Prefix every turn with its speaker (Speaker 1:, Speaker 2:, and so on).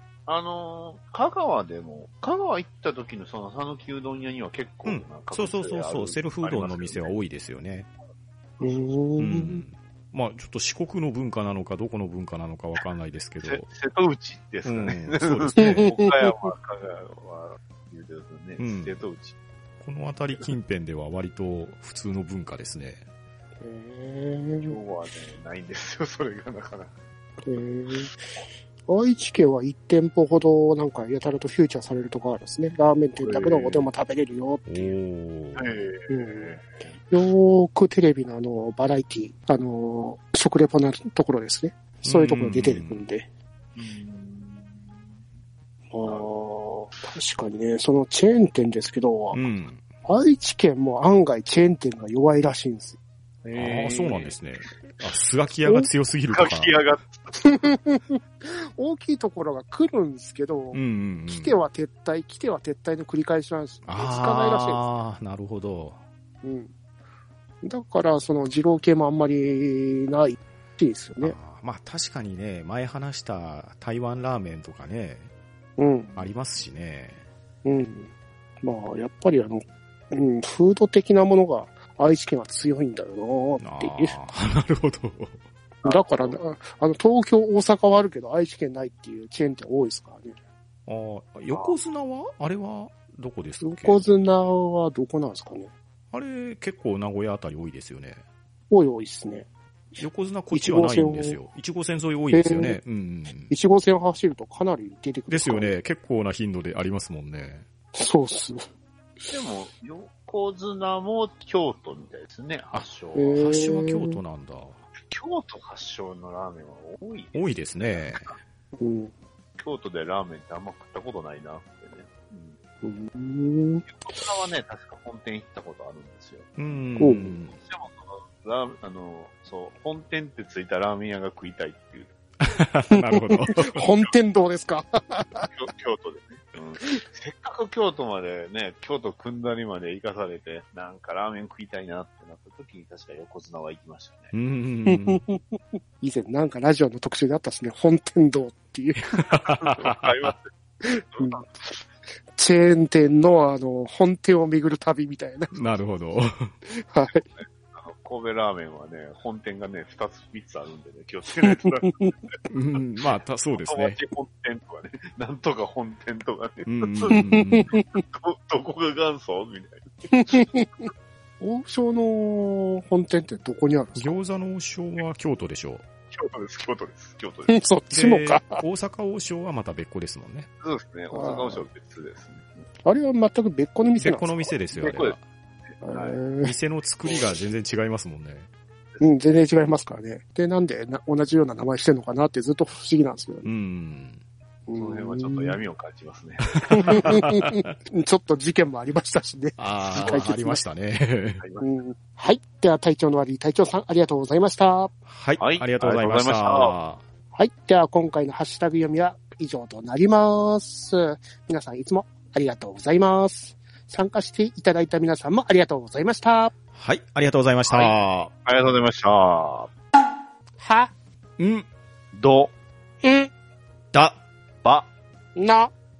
Speaker 1: あのー香川でも、香川行った時のその讃岐うどん屋には結構
Speaker 2: う
Speaker 1: なん確率がある、
Speaker 2: そうそうそうそう、セルフうどんの店は
Speaker 1: あり
Speaker 2: 多いですよね。
Speaker 3: う。
Speaker 2: うんん。まあちょっと四国の文化なのか、どこの文化なのかわかんないですけ
Speaker 1: ます
Speaker 2: ど
Speaker 1: よね。、せ瀬戸内です
Speaker 2: う
Speaker 1: かね。
Speaker 2: ん、そうですね。
Speaker 1: 岡山、香川、言うてますね、
Speaker 2: うん
Speaker 1: 瀬戸内。
Speaker 2: この辺り近辺では割と普通の文化ですね。
Speaker 1: 今日はね、ないんですよ、 それがなかなか。。
Speaker 3: へー愛知県は1店舗ほどなんかやたらとフューチャーされるとこあるんですね。ラーメン店だけどおでんも食べれるよ
Speaker 2: お
Speaker 3: っていう。
Speaker 2: ー。
Speaker 3: うんよーくテレビのあの、バラエティ、あのー、食レポなところですね。そういうところに出てくるんで。あー確かにね、そのチェーン店ですけど、
Speaker 2: うん。
Speaker 3: 愛知県も案外チェーン店が弱いらしいんですよ。
Speaker 2: ああ、そうなんですすね。あ、スガキ屋が強すぎると
Speaker 1: 書
Speaker 2: か。
Speaker 1: き上がって、
Speaker 3: 大きいところが来るんですけど、
Speaker 2: うんうんうん。
Speaker 3: 来ては撤退、来ては撤退の繰り返しなんです。落ち着かないらしいです。
Speaker 2: ああ、なるほど。
Speaker 3: うん。だから、その、二郎系もあんまりないらしいですよね。
Speaker 2: あーまあ確かにね、前話した台湾ラーメンとかね、
Speaker 3: うん。
Speaker 2: ありますしね。
Speaker 3: うん。まあ、やっぱりあの、うん、フード的なものが愛知県は強いんだよな
Speaker 2: あ
Speaker 3: っていう。
Speaker 2: あ、なるほど。
Speaker 3: だからな、あの、東京、大阪はあるけど、愛知県ないっていうチェーン店多いですからね。
Speaker 2: あー横綱はあれはどこですっけ
Speaker 3: 横綱はどこなんですかね。
Speaker 2: あれ結構名古屋あたり多いですよね。
Speaker 3: 多い多いですね。
Speaker 2: 横綱こっちはないんですよ。一号線沿い多いですよね。うんうん。
Speaker 3: 1号線を走るとかなり出てくる。
Speaker 2: ですよ。ね。結構な頻度でありますもんね。
Speaker 3: そうっす。
Speaker 1: でも、横綱も京都みたいですね、発祥は。
Speaker 3: へー
Speaker 2: 発祥は京都なんだ。
Speaker 1: 京都発祥のラーメンは多い。
Speaker 2: 多いですね。
Speaker 3: うん。
Speaker 1: 京都でラーメンってあんま食ったことないなってね。うん
Speaker 3: うーん。
Speaker 1: 横綱はね、確か本店行ったことあるんですよ。
Speaker 2: うん。
Speaker 3: おう
Speaker 1: でもそのラーメンあの、そう、本店ってついたラーメン屋が食いたいっていう、
Speaker 2: なるほど。
Speaker 3: 本天堂ですか
Speaker 1: 京京都でね、 うん。せっかく京都までね、京都組んだりまで行かされて、なんかラーメン食いたいなってなった時に確か横綱は行きましたね。
Speaker 2: うん。
Speaker 3: 以前なんかラジオの特集であったですね。本天堂っていう、
Speaker 1: あります
Speaker 3: うんチェーン店のあの、本店を巡る旅みたいな。
Speaker 2: なるほど。
Speaker 3: はい。
Speaker 1: あの神戸ラーメンはね、本店がね、2つ3つあるんでね、気をつけないとな。
Speaker 2: うん。まあ、たそうです
Speaker 1: 友
Speaker 2: ね。
Speaker 1: 達本店とかね、 なんとか本店とかね、
Speaker 2: うんうんうん
Speaker 1: ど、どこが元祖みたい
Speaker 3: 王将の本店ってどこにあるんですか
Speaker 2: 餃子の王将は京都でしょう。
Speaker 1: な。京都です、京都です、京都
Speaker 3: う
Speaker 1: で
Speaker 3: ん
Speaker 1: す。
Speaker 3: そっちもか
Speaker 2: で。大阪王将はまた別個ですもんね。
Speaker 1: そうですね、大阪王将別ですね。
Speaker 3: あれは全く別個の店
Speaker 2: 別
Speaker 3: なんで
Speaker 2: 個
Speaker 3: す
Speaker 2: の
Speaker 3: か
Speaker 2: 店ですよ、あれ
Speaker 1: 別
Speaker 2: は。
Speaker 1: 個の
Speaker 3: へー
Speaker 2: 店の作りが全然違いますもんね。
Speaker 3: うん、全然違いますからね。で、なんでな同じような名前してるのかなってずっと不思議なんですけどね。
Speaker 2: うん。
Speaker 3: そ
Speaker 1: その辺はちょっと闇を感じますね。
Speaker 3: 闇。 ちょっと事件もありましたしね。
Speaker 2: あ
Speaker 3: 解決
Speaker 2: あ、ありましたね。
Speaker 3: うん、はい。では、隊長の悪い隊長さん、ありがとうございました。
Speaker 2: はい、
Speaker 1: はい
Speaker 2: ありがとうございました。
Speaker 1: あ
Speaker 3: はい。では、今回のハッシュタグ読みは以上となります。皆さん、いつもありがとうございます。参加していただいた皆さんもありがとうございました。
Speaker 2: はい、 ありがとうございました。
Speaker 1: ありがとうございました。
Speaker 3: は、
Speaker 2: うん、
Speaker 1: ど、
Speaker 3: ん、
Speaker 2: だ、
Speaker 1: ば、
Speaker 3: な、